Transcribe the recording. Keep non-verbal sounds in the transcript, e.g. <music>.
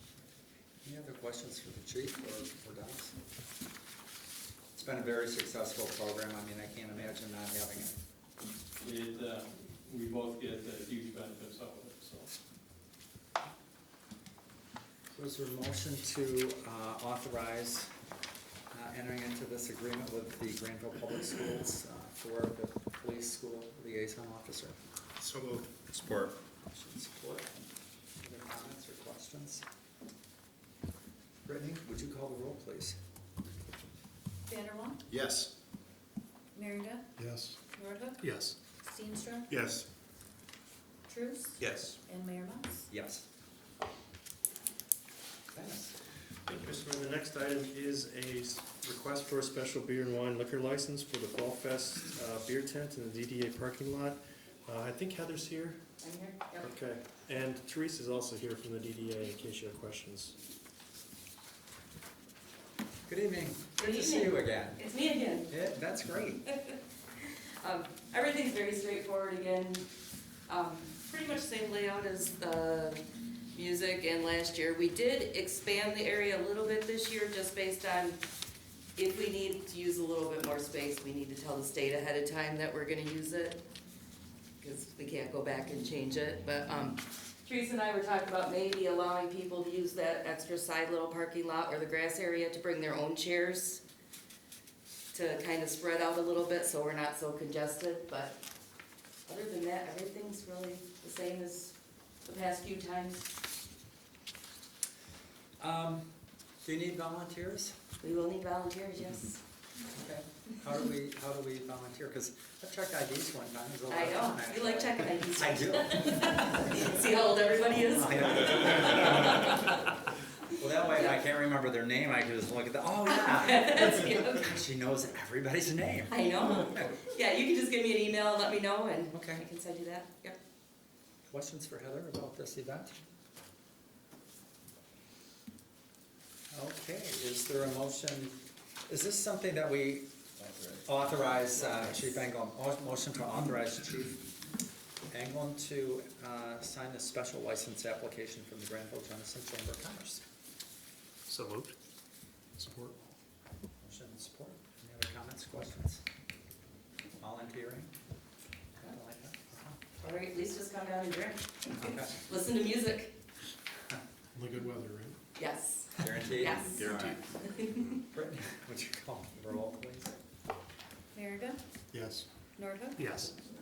questions for the chief or for Dennis? It's been a very successful program. I mean, I can't imagine not having it. It, uh, we both get uh, huge benefits out of it, so. Was there a motion to uh, authorize uh, entering into this agreement with the Granville Public Schools uh, for the police school liaison officer? So moved. Support. Motion support. Other comments or questions? Brittany, would you call the roll, please? Vanderwaal, Yes. Merringa, Yes. Nordhook, Yes. Steenstra, Yes. Truce, Yes. and Mayor Mas. Yes. Dennis? Thank you, Mr. Mayor. The next item is a s- request for a special beer and wine liquor license for the Fall Fest uh, beer tent in the DDA parking lot. Uh, I think Heather's here. I'm here, yep. Okay. And Teresa's also here from the DDA in case you have questions. Good evening. Good Good to see you evening. again. It's me again. Yeah, that's great. Um, everything's very straightforward again. Um, pretty much same layout as the music and last year. We did expand the area a little bit this year just based on if we need to use a little bit more space, we need to tell the state ahead of time that we're gonna use it. Cause we can't go back and change it, but, um, Teresa and I were talking about maybe allowing people to use that extra side little parking lot or the grass area to bring their own chairs to kind of spread out a little bit so we're not so congested, but other than that, everything's really the same as the past few times. Um, Do you need volunteers? We will need volunteers, yes. Okay. How do we, how do we volunteer? Because I've checked IDs one time, it's a lot I of know, fun, actually. you like checking IDs. Mm-hmm. I do. <laughs> See how old everybody is? <laughs> <laughs> I know. Well, that way, if I can't remember their name, I can just look at the, oh, yeah. <laughs> That's cute. She knows everybody's name. I know. Yeah, you can just give me an email, and let me know, and Okay. I can send you that, yep. Questions for Heather about this event? Okay, is there a motion, is this something that we authorize uh, Chief Anglin, au- motion to authorize Chief Anglin to uh, sign a special license application from the Granville Johnson Chamber of Commerce? So moved. Support. Motion and support. Any other comments, questions? Volunteering? Nothing like that? Uh-huh. All right, at least just come down and drink, Okay. listen to music, In <laughs> the good weather, right? yes, Guaranteed? yes. Guaranteed. Brittany, would you call the roll, please? Merringa, Yes. Nordhook, Yes.